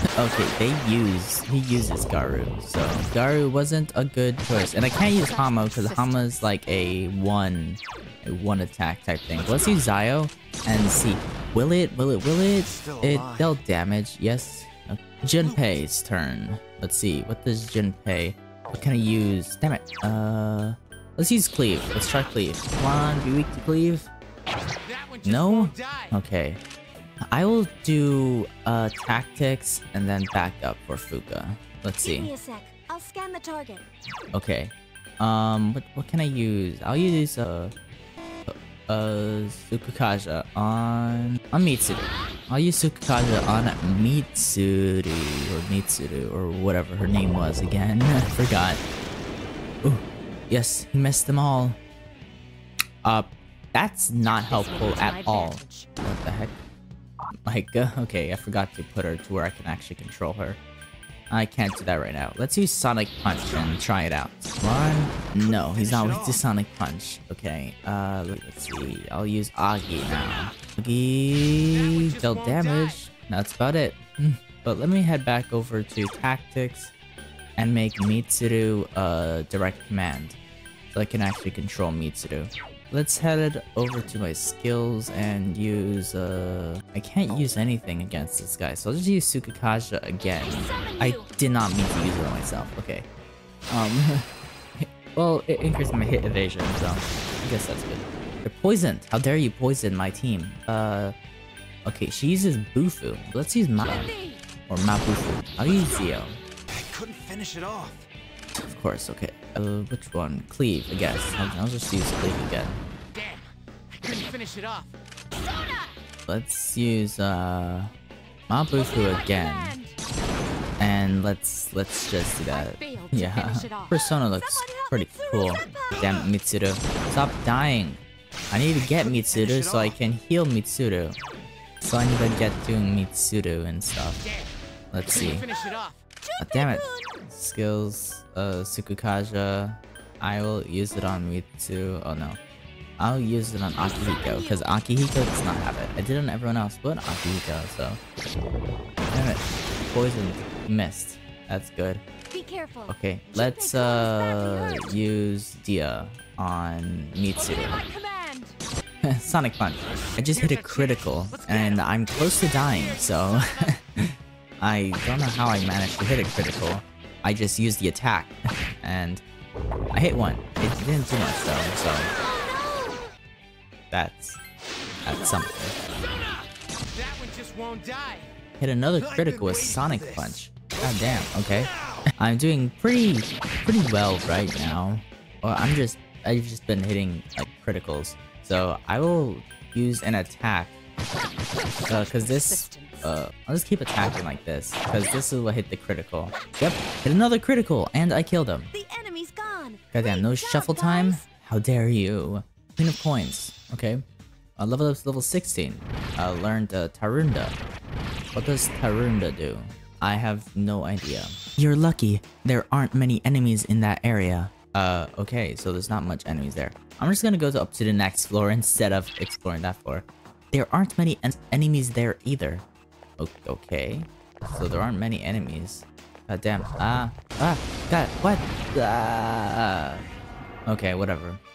Okay, they use he uses Garu. So Garu wasn't a good choice. And I can't use Hama because Hama's like a one a one attack type thing. Let's use Zio and see. Will it? Will it? Will it? It dealt damage. Yes. Uh, Junpei's turn. Let's see. What does Junpei? What can I use? Damn it. Uh Let's use cleave. Let's try cleave. Come on, be weak to cleave. No? Okay. I will do uh tactics and then back up for Fuuka. Let's Give me see. a sec. I'll scan the target. Okay. Um what what can I use? I'll use uh uh Sukukaja on on Mitsuru. I'll use Sukukaja on Mitsuru or Mitsuru or whatever her name was again. I forgot. Ooh. Yes, he missed them all. Uh, that's not helpful at all. What the heck? Like, uh, okay, I forgot to put her to where I can actually control her. I can't do that right now. Let's use Sonic Punch and try it out. One? No, he's not weak to Sonic Punch. Okay, uh, let- let's see. I'll use Agi now. Agi dealt damage. That's about it. Hmm. But let me head back over to Tactics and make Mitsuru uh, direct command. So I can actually control Mitsuru. Let's head over to my skills and use, uh... I can't use anything against this guy, so I'll just use Sukukaja again. I did not mean to use it on myself, okay. Um, well, it increases my hit evasion, so I guess that's good. They're poisoned! How dare you poison my team? Uh... Okay, she uses Bufu. Let's use Ma. Or Mabufu. I'll use Zio. I couldn't finish it off. Of course, okay. Uh, which one? Cleave, I guess. I'll, I'll just use Cleave again. Damn, I couldn't finish it off. Let's use, uh... Mabufu again. And let's, let's just do that. Yeah. finish it off. Persona looks pretty cool. Damn it, Mitsuru. Stop dying. I need to get Mitsuru so I can heal Mitsuru. So I need to get doing Mitsuru and stuff. Let's see. Finish it off. Oh, damn it. Skills, uh, Sukukaja. I will use it on Mitsu. Oh no. I'll use it on Akihiko, because Akihiko does not have it. I did it on everyone else but Akihiko, so. Damn it. Poisoned. Missed. That's good. Be careful. Okay, let's uh use Dia on Mitsuru. Sonic Punch. I just hit a critical, and I'm close to dying, so... I don't know how I managed to hit a critical. I just used the attack, and I hit one. It didn't do much though, so... That's... That's something. Hit another critical with Sonic Punch. God damn, okay. I'm doing pretty pretty well right now. Well, I'm just I've just been hitting like criticals. So I will use an attack. Uh, cause this uh I'll just keep attacking like this. Cause this is what hit the critical. Yep, hit another critical and I killed him. The enemy's gone. Goddamn, Great no job, shuffle time? How dare you? Queen of coins. Okay. Uh, level up to level 16. Uh, learned uh, Tarunda. What does Tarunda do? I have no idea. You're lucky. There aren't many enemies in that area. Uh, okay, so there's not much enemies there. I'm just gonna go to, up to the next floor instead of exploring that floor. There aren't many en enemies there either. Okay. So there aren't many enemies. God damn. Ah. Ah. God. What? Ah. Okay, whatever.